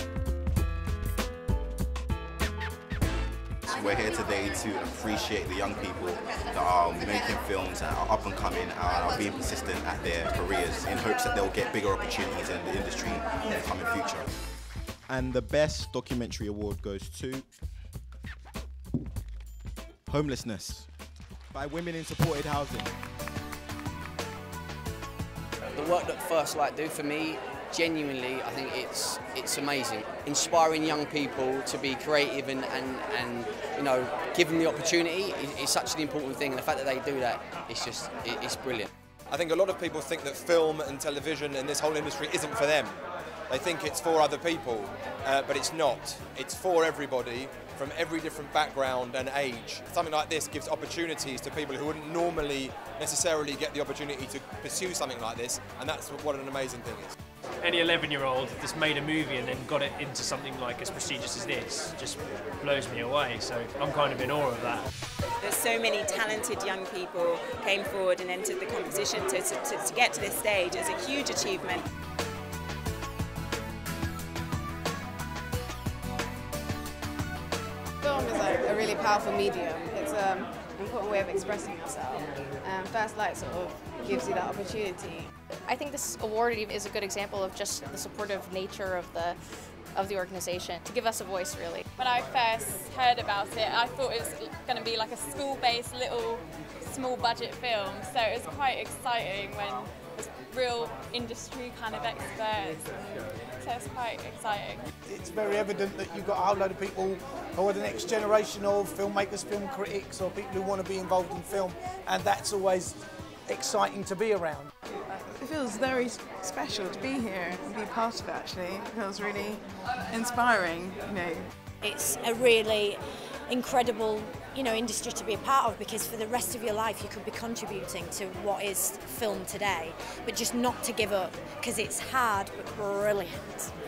We're here today to appreciate the young people that are making films and are up and coming and are being persistent at their careers in hopes that they'll get bigger opportunities in the industry in the coming future. And the best documentary award goes to Homelessness by Women in Supported Housing. The work that First Light do for me, genuinely, I think it's it's amazing. Inspiring young people to be creative and, and, and you know, giving the opportunity is, is such an important thing. And the fact that they do that, it's just, it, it's brilliant. I think a lot of people think that film and television and this whole industry isn't for them. They think it's for other people, uh, but it's not. It's for everybody from every different background and age. Something like this gives opportunities to people who wouldn't normally necessarily get the opportunity to pursue something like this, and that's what an amazing thing is. Any 11 year old that's made a movie and then got it into something like as prestigious as this just blows me away. So I'm kind of in awe of that. There's so many talented young people came forward and entered the competition to, to, to, to get to this stage is a huge achievement. Like a really powerful medium. It's um, an important way of expressing yourself. Um, First Light sort of gives you that opportunity. I think this award is a good example of just the supportive nature of the of the organization to give us a voice really. When I first heard about it I thought it was going to be like a school-based little small budget film so it was quite exciting when there's real industry kind of experts so it's quite exciting. It's very evident that you've got a whole load of people who are the next generation of filmmakers, film critics or people who want to be involved in film and that's always exciting to be around. It feels very special to be here and be part of it actually. It feels really inspiring, you know. It's a really incredible you know industry to be a part of because for the rest of your life you could be contributing to what is film today but just not to give up because it's hard but brilliant